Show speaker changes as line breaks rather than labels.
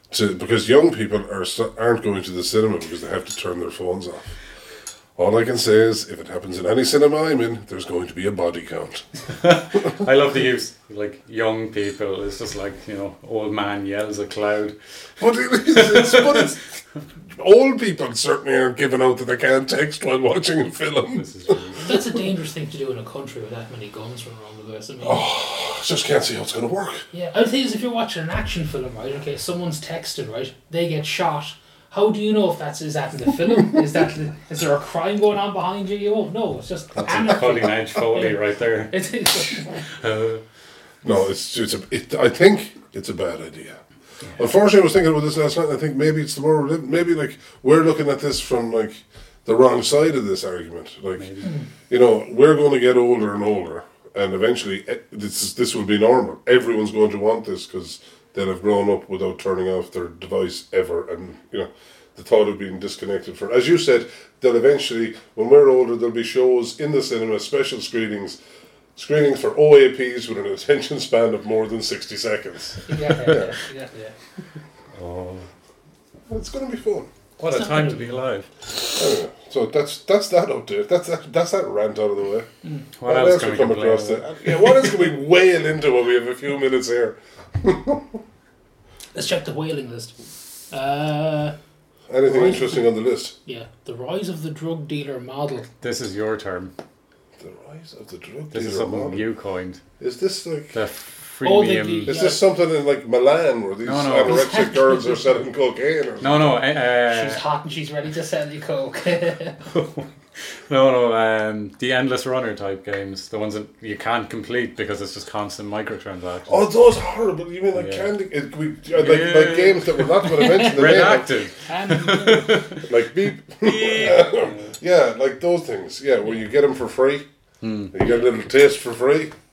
to, because young people are st- aren't going to the cinema because they have to turn their phones off. All I can say is, if it happens in any cinema I'm in, there's going to be a body count.
I love the use. Like young people. It's just like you know, old man yells a cloud.
But it is, it's, but it's, old people certainly aren't giving out that they can't text while watching a film.
This is really-
But that's a dangerous thing to do in a country with that many guns running around the place. I mean,
Oh, I just can't see how it's going to work.
yeah. I think is if you're watching an action film, right? Okay, someone's texted, right? They get shot. How do you know if that's is that in the film? is that is there a crime going on behind you? You won't know. It's just anarchy.
Cutting edge Foley right there.
It is.
Uh,
No, it's it's a, it, I think it's a bad idea. Unfortunately, I was thinking about this last night. and I think maybe it's the more we're living- maybe like we're looking at this from like the wrong side of this argument. Like, you know, we're going to get older and older, and eventually eh, this is, this will be normal. Everyone's going to want this because they'll have grown up without turning off their device ever, and you know. The thought of being disconnected for, as you said, that eventually, when we're older, there'll be shows in the cinema, special screenings, Screenings for OAPs with an attention span of more than 60 seconds.
Exactly. Yeah, exactly. Yeah.
oh,
It's going to be fun.
what a time to be alive.
Anyway, so that's that's that update. That's that, that's that rant out of the way.
What, else
we
can we complain
across?
about?
That? Yeah, what else can we wail into when we have a few minutes here?
Let's check the whaling list. Uh,
Anything
Right.
interesting on the list?
yeah, the rise of the drug dealer model.
This is your term.
The rise of the drug
This is
dealer
something
model.
you coined.
Is this like?
The
Oh, the-
freemium.
Is
yeah.
this something in like Milan where these
No, no.
anorexic girls are selling cocaine? Or
No, no, uh,
She's
uh,
hot and she's ready to sell you coke.
no, no. Um, the endless runner type games, the ones that you can't complete because it's just constant microtransactions.
Oh, those horrible! You mean like
Yeah.
candy? uh, We, uh, like, like
Yeah.
games that we're not going to mention the
Red
name. of.
active.
and,
Like beep. yeah, like those things. Yeah, where you get them for free. You get a little taste for free,